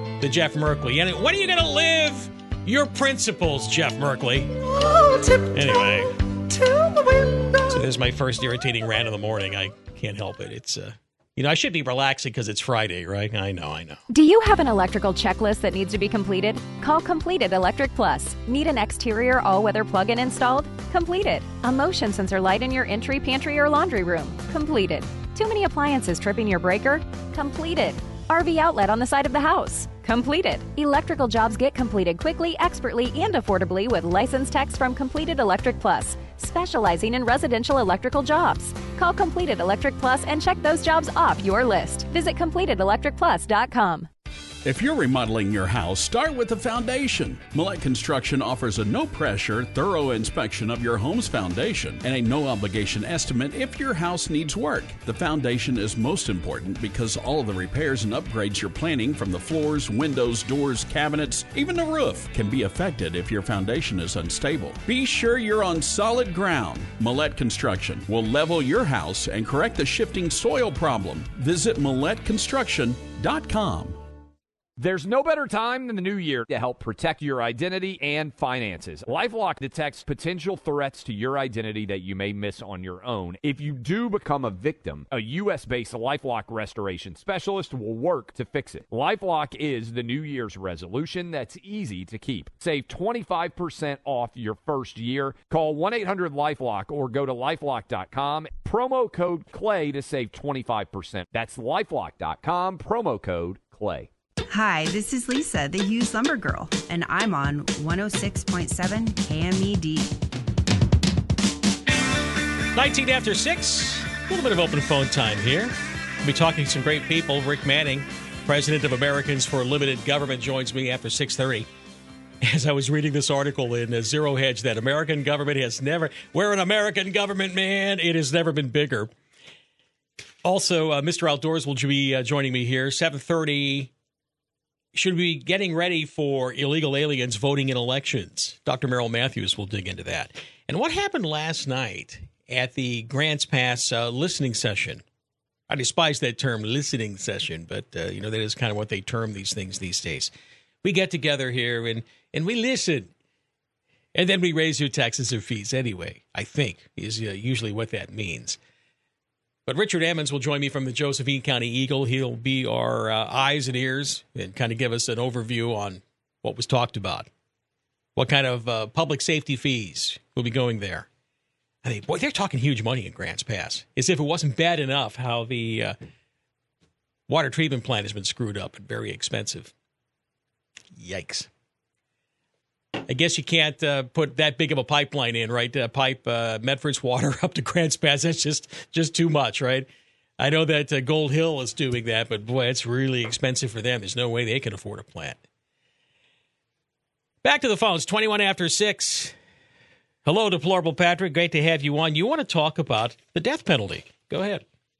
the Jeff Merkley. And when are you going to live your principles, Jeff Merkley? Oh, Anyway. the. So there's my first irritating rant of the morning. I can't help it. It's uh, you know, I should be relaxing because it's Friday, right? I know, I know. Do you have an electrical checklist that needs to be completed? Call Completed Electric Plus. Need an exterior all weather plug in installed? Completed. A motion sensor light in your entry, pantry, or laundry room? Completed. Too many appliances tripping your breaker? Completed. RV outlet on the side of the house? Completed. Electrical jobs get completed quickly, expertly, and affordably with licensed techs from Completed Electric Plus, specializing in residential electrical jobs. Call Completed Electric Plus and check those jobs off your list. Visit CompletedElectricPlus.com. If you're remodeling your house, start with the foundation. Millette Construction offers a no pressure, thorough inspection of your home's foundation and a no obligation estimate if your house needs work. The foundation is most important because all of the repairs and upgrades you're planning from the floors, windows, doors, cabinets, even the roof can be affected if your foundation is unstable. Be sure you're on solid ground. Millette Construction will level your house and correct the shifting soil problem. Visit MilletteConstruction.com. There's no better time than the new year to help protect your identity and finances. Lifelock detects potential threats to your identity that you may miss on your own. If you do become a victim, a US based Lifelock restoration specialist will work to fix it. Lifelock is the New Year's resolution that's easy to keep. Save 25% off your first year. Call 1 800 Lifelock or go to lifelock.com. Promo code CLAY to save 25%. That's lifelock.com, promo code CLAY. Hi, this is Lisa, the Hughes Lumber Girl, and I'm on 106.7 KMED. 19 after 6. A little bit of open phone time here. We'll be talking to some great people. Rick Manning, president of Americans for Limited Government, joins me after 6:30. As I was reading this article in uh, Zero Hedge, that American government has never. We're an American government, man. It has never been bigger. Also, uh, Mr. Outdoors will be uh, joining me here. 7:30. Should we be getting ready for illegal aliens voting in elections? Dr. Merrill Matthews will dig into that. And what happened last night at the Grants Pass uh, listening session? I despise that term, listening session, but uh, you know that is kind of what they term these things these days. We get together here and and we listen, and then we raise your taxes or fees anyway. I think is uh, usually what that means. But Richard Emmons will join me from the Josephine County Eagle. He'll be our uh, eyes and ears and kind of give us an overview on what was talked about. What kind of uh, public safety fees will be going there? I mean, boy, they're talking huge money in Grants Pass. As if it wasn't bad enough how the uh, water treatment plant has been screwed up and very expensive. Yikes. I guess you can't uh, put that big of a pipeline in, right? Uh, pipe uh, Medford's water up to Grants Pass. That's just just too much, right? I know that uh, Gold Hill is doing that, but boy, it's really expensive for them. There's no way they can afford a plant. Back to the phones, 21 after 6. Hello, Deplorable Patrick. Great to have you on. You want to talk about the death penalty. Go ahead.